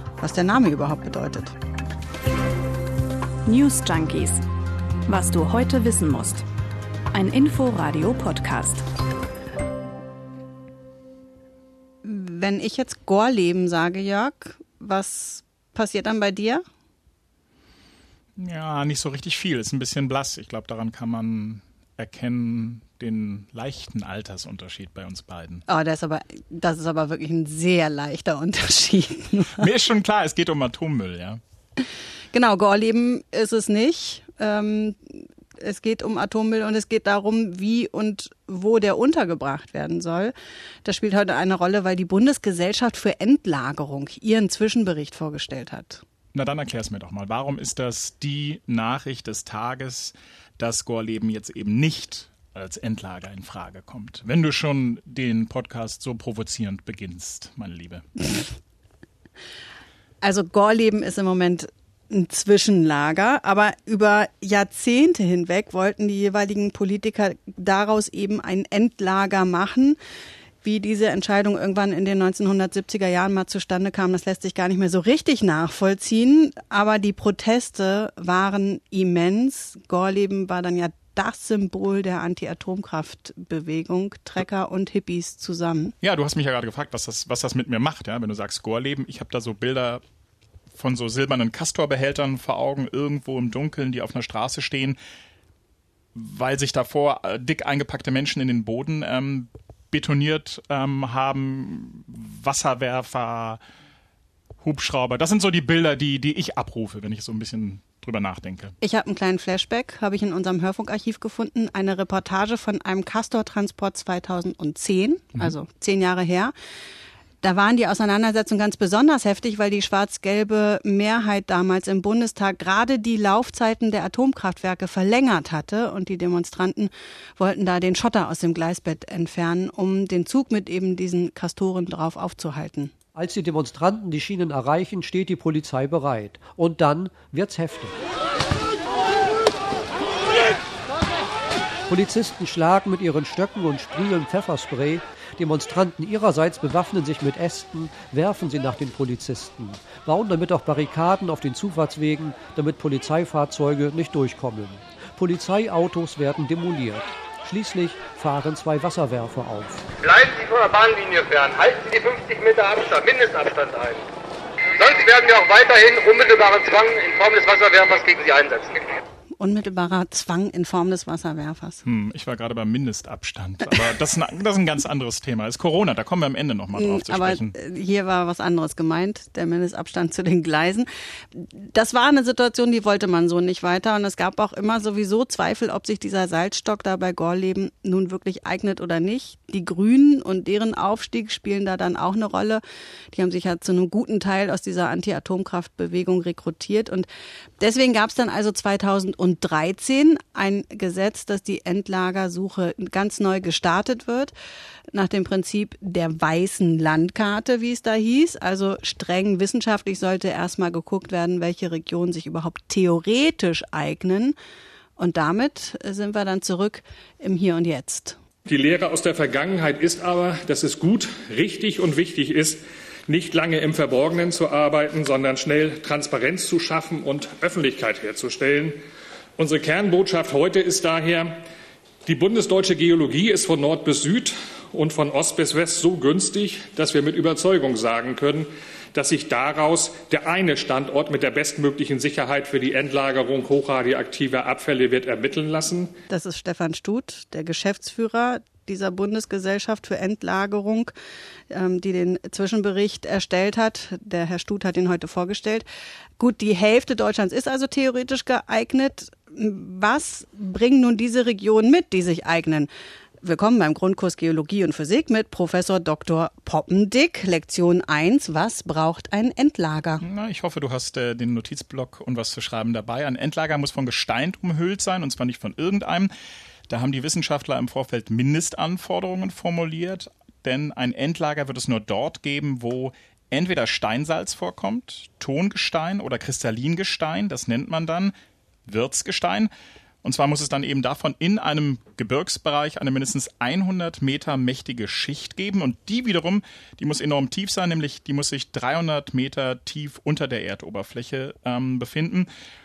was der Name überhaupt bedeutet. News Junkies. Was du heute wissen musst. Ein Info-Radio-Podcast. Wenn ich jetzt Gorleben sage, Jörg, was passiert dann bei dir? Ja, nicht so richtig viel. Ist ein bisschen blass. Ich glaube, daran kann man erkennen den leichten Altersunterschied bei uns beiden. Oh, das ist aber, das ist aber wirklich ein sehr leichter Unterschied. Mir ist schon klar, es geht um Atommüll, ja. Genau, Gorleben ist es nicht. Ähm, es geht um Atommüll und es geht darum, wie und wo der untergebracht werden soll. Das spielt heute eine Rolle, weil die Bundesgesellschaft für Endlagerung ihren Zwischenbericht vorgestellt hat. Na dann erklär's mir doch mal. Warum ist das die Nachricht des Tages, dass Gorleben jetzt eben nicht als Endlager in Frage kommt? Wenn du schon den Podcast so provozierend beginnst, meine Liebe. Also Gorleben ist im Moment ein Zwischenlager, aber über Jahrzehnte hinweg wollten die jeweiligen Politiker daraus eben ein Endlager machen. Wie diese Entscheidung irgendwann in den 1970er Jahren mal zustande kam, das lässt sich gar nicht mehr so richtig nachvollziehen. Aber die Proteste waren immens. Gorleben war dann ja das Symbol der Anti-Atomkraftbewegung, Trecker und Hippies zusammen. Ja, du hast mich ja gerade gefragt, was das, was das mit mir macht, ja, wenn du sagst Gorleben. Ich habe da so Bilder von so silbernen Castorbehältern vor Augen, irgendwo im Dunkeln, die auf einer Straße stehen, weil sich davor äh, dick eingepackte Menschen in den Boden ähm, betoniert ähm, haben, Wasserwerfer, Hubschrauber. Das sind so die Bilder, die, die ich abrufe, wenn ich so ein bisschen drüber nachdenke. Ich habe einen kleinen Flashback, habe ich in unserem Hörfunkarchiv gefunden, eine Reportage von einem Castor-Transport 2010, mhm. also zehn Jahre her. Da waren die Auseinandersetzungen ganz besonders heftig, weil die schwarz-gelbe Mehrheit damals im Bundestag gerade die Laufzeiten der Atomkraftwerke verlängert hatte und die Demonstranten wollten da den Schotter aus dem Gleisbett entfernen, um den Zug mit eben diesen Kastoren drauf aufzuhalten. Als die Demonstranten die Schienen erreichen, steht die Polizei bereit. Und dann wird's heftig. Polizisten schlagen mit ihren Stöcken und sprühen Pfefferspray. Demonstranten ihrerseits bewaffnen sich mit Ästen, werfen sie nach den Polizisten, bauen damit auch Barrikaden auf den Zufahrtswegen, damit Polizeifahrzeuge nicht durchkommen. Polizeiautos werden demoliert. Schließlich fahren zwei Wasserwerfer auf. Bleiben Sie von der Bahnlinie fern. Halten Sie die 50 Meter Abstand, Mindestabstand ein. Sonst werden wir auch weiterhin unmittelbaren Zwang in Form des Wasserwerfers gegen Sie einsetzen unmittelbarer Zwang in Form des Wasserwerfers. Hm, ich war gerade beim Mindestabstand, aber das ist, ein, das ist ein ganz anderes Thema. Das ist Corona, da kommen wir am Ende nochmal drauf zu aber sprechen. Aber hier war was anderes gemeint, der Mindestabstand zu den Gleisen. Das war eine Situation, die wollte man so nicht weiter und es gab auch immer sowieso Zweifel, ob sich dieser Salzstock da bei Gorleben nun wirklich eignet oder nicht. Die Grünen und deren Aufstieg spielen da dann auch eine Rolle. Die haben sich ja zu einem guten Teil aus dieser Anti-Atomkraftbewegung rekrutiert und deswegen gab es dann also 2000 2013 ein Gesetz, dass die Endlagersuche ganz neu gestartet wird, nach dem Prinzip der weißen Landkarte, wie es da hieß. Also streng wissenschaftlich sollte erstmal geguckt werden, welche Regionen sich überhaupt theoretisch eignen. Und damit sind wir dann zurück im Hier und Jetzt. Die Lehre aus der Vergangenheit ist aber, dass es gut, richtig und wichtig ist, nicht lange im Verborgenen zu arbeiten, sondern schnell Transparenz zu schaffen und Öffentlichkeit herzustellen. Unsere Kernbotschaft heute ist daher, die bundesdeutsche Geologie ist von Nord bis Süd und von Ost bis West so günstig, dass wir mit Überzeugung sagen können, dass sich daraus der eine Standort mit der bestmöglichen Sicherheit für die Endlagerung hochradioaktiver Abfälle wird ermitteln lassen. Das ist Stefan Stut, der Geschäftsführer dieser Bundesgesellschaft für Endlagerung, ähm, die den Zwischenbericht erstellt hat. Der Herr Stut hat ihn heute vorgestellt. Gut, die Hälfte Deutschlands ist also theoretisch geeignet was bringen nun diese Regionen mit, die sich eignen? Willkommen beim Grundkurs Geologie und Physik mit Professor Dr. Poppendick. Lektion 1. Was braucht ein Endlager? Na, ich hoffe, du hast äh, den Notizblock und was zu schreiben dabei. Ein Endlager muss von Gestein umhüllt sein und zwar nicht von irgendeinem. Da haben die Wissenschaftler im Vorfeld Mindestanforderungen formuliert, denn ein Endlager wird es nur dort geben, wo entweder Steinsalz vorkommt, Tongestein oder Kristallingestein, das nennt man dann Wirtsgestein. Und zwar muss es dann eben davon in einem Gebirgsbereich eine mindestens 100 Meter mächtige Schicht geben. Und die wiederum, die muss enorm tief sein, nämlich die muss sich 300 Meter tief unter der Erdoberfläche ähm, befinden.